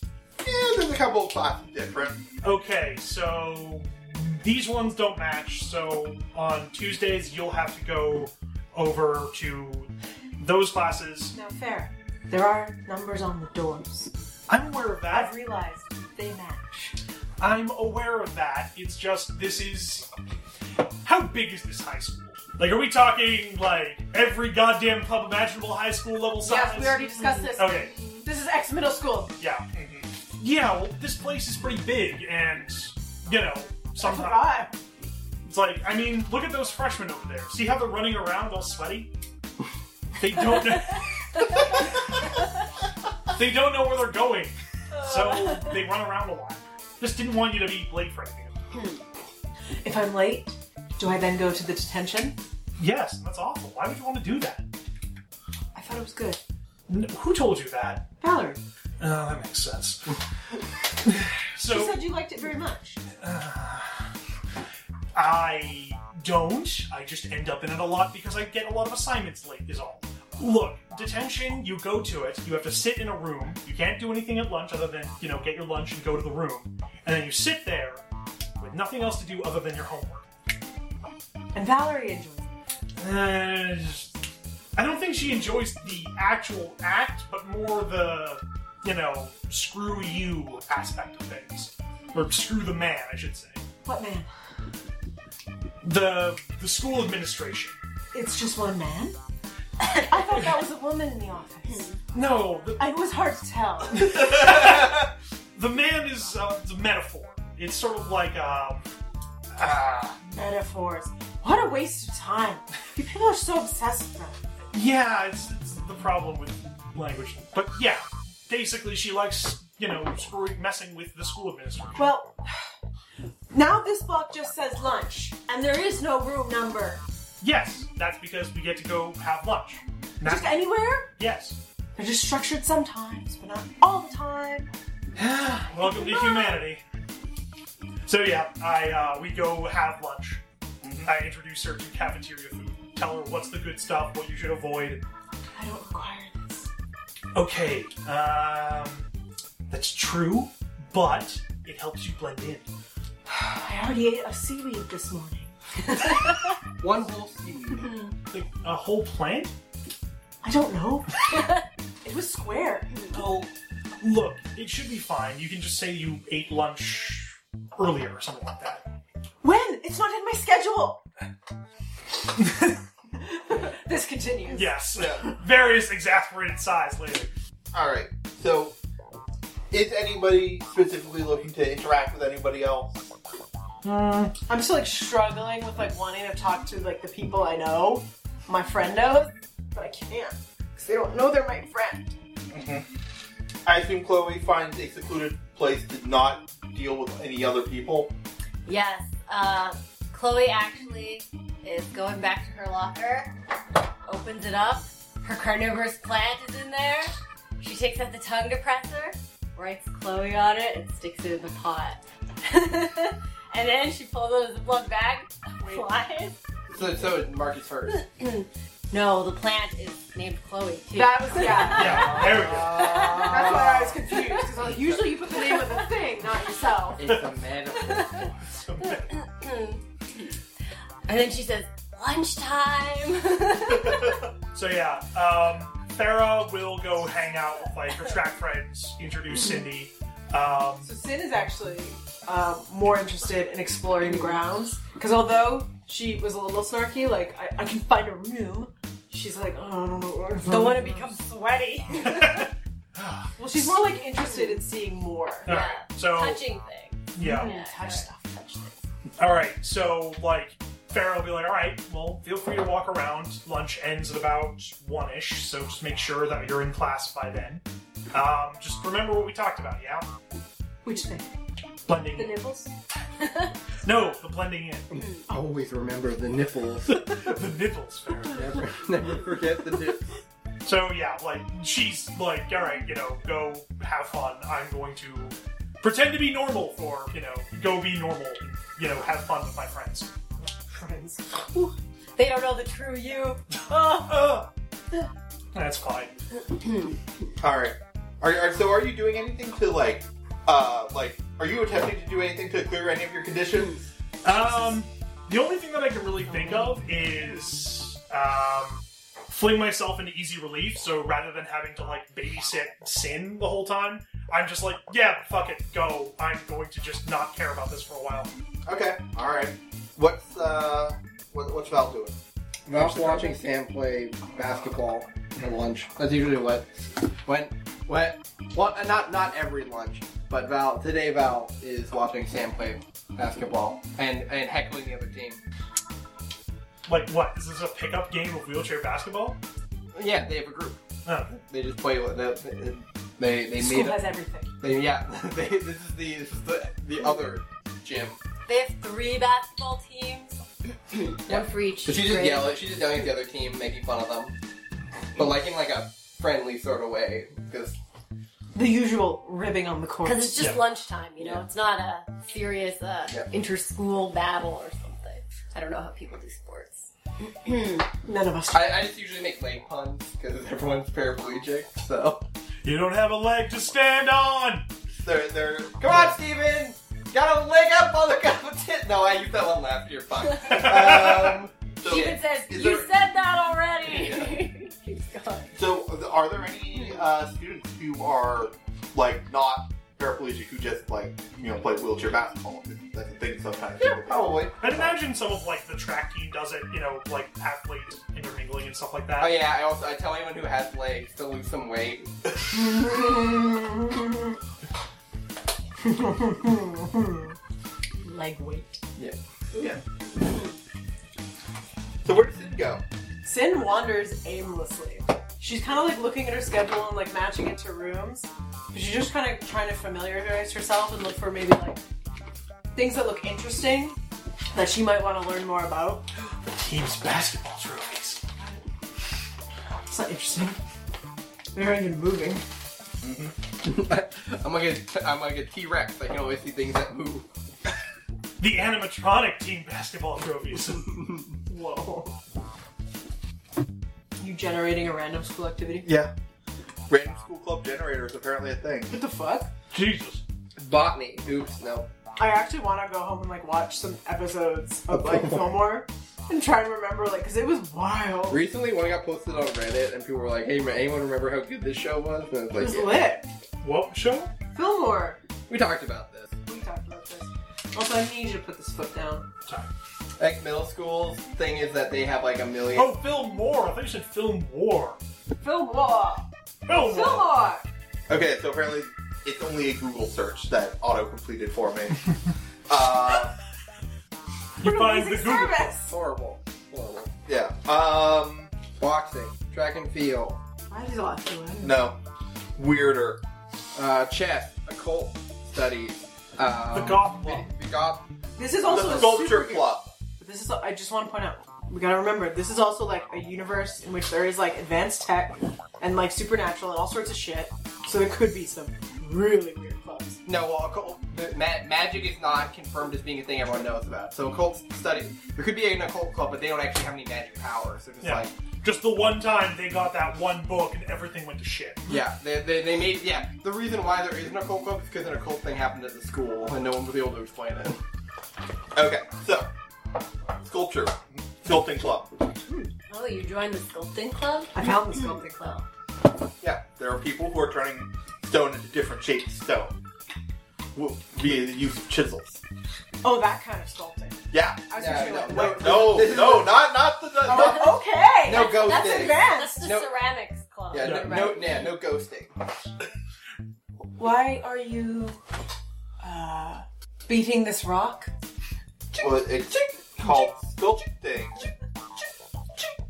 Yeah, there's a couple of classes different. Okay, so these ones don't match. So on Tuesdays, you'll have to go over to those classes. No, fair. There are numbers on the doors. I'm aware of that. I've realized they match. I'm aware of that. It's just this is how big is this high school? Like, are we talking like every goddamn club imaginable high school level size? Yes, we already discussed this. Okay, This is ex middle school. yeah, Mm-hmm. yeah. Well, this place is pretty big, and you know, I sometimes forgot. it's like I mean, look at those freshmen over there. See how they're running around all sweaty? They don't. Know, they don't know where they're going, so they run around a lot. Just didn't want you to be late for anything. If I'm late, do I then go to the detention? Yes, that's awful. Why would you want to do that? I thought it was good. N- who told you that? Valerie, Uh, that makes sense. you so said you liked it very much. I don't. I just end up in it a lot because I get a lot of assignments late. Is all. Look, detention. You go to it. You have to sit in a room. You can't do anything at lunch other than you know get your lunch and go to the room, and then you sit there with nothing else to do other than your homework. And Valerie enjoyed it. Uh, I don't think she enjoys the actual act, but more the, you know, screw you aspect of things. Or screw the man, I should say. What man? The the school administration. It's just one man? I thought that was a woman in the office. No, the, It was hard to tell. the man is uh, the metaphor. It's sort of like, uh, uh, Metaphors. What a waste of time. You people are so obsessed with them. yeah, it's, it's the problem with language. But yeah, basically she likes, you know, screwing, messing with the school administration. Well, now this block just says lunch, and there is no room number. Yes, that's because we get to go have lunch. Not- Just anywhere? yes. They're just structured sometimes, but not all the time. Welcome to humanity. So yeah, I uh, we go have lunch. I introduce her to cafeteria food. Tell her what's the good stuff, what you should avoid. I don't require this. Okay, um, that's true, but it helps you blend in. I already ate a seaweed this morning. One whole seaweed. Like a whole plant. I don't know. it was square. Well, look, it should be fine. You can just say you ate lunch earlier or something like that. When? It's not in my schedule. this continues. Yes, various exasperated sighs later. All right. So, is anybody specifically looking to interact with anybody else? I'm still like struggling with like wanting to talk to like the people I know, my friendos, but I can't because they don't know they're my friend. I assume Chloe finds a secluded place to not deal with any other people. Yes, uh, Chloe actually is going back to her locker, opens it up. Her carnivorous plant is in there. She takes out the tongue depressor, writes Chloe on it, and sticks it in the pot. and then she pulls out a Ziploc bag, flies. So, so Marcus first. No, the plant is named Chloe, too. That was yeah. Yeah, there we go. That's why I was confused because like, usually you put the name of the thing, not yourself. It's a metaphor. So bad. and then she says, lunchtime. So yeah, um, Farah will go hang out with like her track friends, introduce Cindy. Um, So Sin is actually uh, more interested in exploring the grounds because although she was a little snarky, like I, I can find a room. She's like, oh, I don't know. where the one who becomes sweaty. Well, she's more like interested in seeing more. all right, so Touching things. yeah, Yeah, touch stuff, touch things. all right, so like Farah will be like, all right, well, feel free to walk around. Lunch ends at about one ish, so just make sure that you're in class by then. Um, just remember what we talked about, yeah? Which thing? Blending. The nipples? no, the blending in. Always remember the nipples. the nipples, Farah. Never, never forget the nipples. So yeah, like she's like, all right, you know, go have fun. I'm going to pretend to be normal for you know go be normal and you know have fun with my friends. Friends. They don't know the true you. Uh, uh. That's fine. All right. Are, are so? Are you doing anything to like, uh, like? Are you attempting to do anything to clear any of your conditions? Um, the only thing that I can really think of is um, fling myself into easy relief. So rather than having to like babysit sin the whole time, I'm just like, yeah, fuck it, go. I'm going to just not care about this for a while. Okay. All right. What's uh, what, what's Val doing? Ralph's watching Sam play basketball at lunch. That's usually what, when, what, well, uh, not not every lunch, but Val today Val is watching Sam play basketball and and heckling the other team. Like, what? Is this a pickup game of wheelchair basketball? Yeah, they have a group. No. They just play with the. They they School meet. has everything. They, yeah, they, this is the this is the, the other gym. They have three basketball teams. Yeah. One for each. But she's just grade. yelling. She's just yelling at the other team, making fun of them, but like in like a friendly sort of way. Because The usual ribbing on the court. Because it's just Yeah. lunchtime, you know? Yeah. It's not a serious uh, Yeah. inter-school battle or something. I don't know how people do sports. None of us. I, I just usually make leg puns because everyone's paraplegic. So You don't have a leg to stand on! They're they're come on, Steven! Got to leg up on the competition. No, I used that one last year. Fine. um, So, Steven says, is You there- said that already! Keeps going. so are there any uh, students who are like not paraplegic who just like you know play wheelchair basketball? That's a thing sometimes. yeah, probably. I'd imagine some of like the track team does it, you know, like athletes intermingling and stuff like that. Oh yeah. I also I tell anyone who has legs to lose some weight. Leg weight. Yeah. So where does it go? Sin wanders aimlessly. She's kind of like looking at her schedule and like matching it to rooms. But she's just kind of trying to familiarize herself and look for maybe like things that look interesting that she might want to learn more about. The team's basketball trophies. It's not interesting. They're not even moving. I'm like a I'm like a T Rex. I can always see things that move. The animatronic team basketball trophies. Whoa. You generating a random school activity? Yeah. Random school club generator is apparently a thing. What the fuck? Jesus. Botany. Oops. No. I actually want to go home and like watch some episodes of like Fillmore and try and remember like because it was wild. Recently, one got posted on Reddit, and people were like, "Hey, man, anyone remember how good this show was?" And I was it was like, "Yeah." lit. What show? Fillmore. "We talked about this." We talked about this. Also, I need you to put this foot down. Sorry. Like middle school's thing is that they have like a million. Oh, film more. I thought you said film war. Fillmore. Film war. Fillmore. Okay, so apparently it's only a Google search that auto completed for me. uh, You What find the amazing Google. service. Horrible, horrible. yeah. Um, Boxing, track and field, Why are these all after one? no. Weirder. uh, chess, occult studies, um, The golf club. The golf. This is also the a sculpture super- club. But This is. I just want to point out. We gotta remember. This is also like a universe in which there is like advanced tech and like supernatural and all sorts of shit. So there could be some really weird clubs. No, well, occult. the Ma- magic is not confirmed as being a thing everyone knows about. So occult studies. There could be an occult club, but they don't actually have any magic powers. They're just Yeah. like. Just the one time they got that one book and everything went to shit. Yeah, they, they, they made yeah. The reason why there is an occult club is because an occult thing happened at the school and no one was able to explain it. Okay, so sculpture, sculpting club. Oh, you joined the sculpting club? I found the sculpting club. Well, Yeah, there are people who are turning stone into different shapes of stone w- via the use of chisels. Oh, that kind of sculpting. Yeah. I was Yeah, actually no, like, no, wait. No, This is no, a- not not the. the not, Oh, okay. No that's, that's ghosting. that's advanced. the No. ceramics club. Yeah, Yeah. no, no, yeah, no ghosting. Why are you uh, beating this rock? well, it's called sculpting.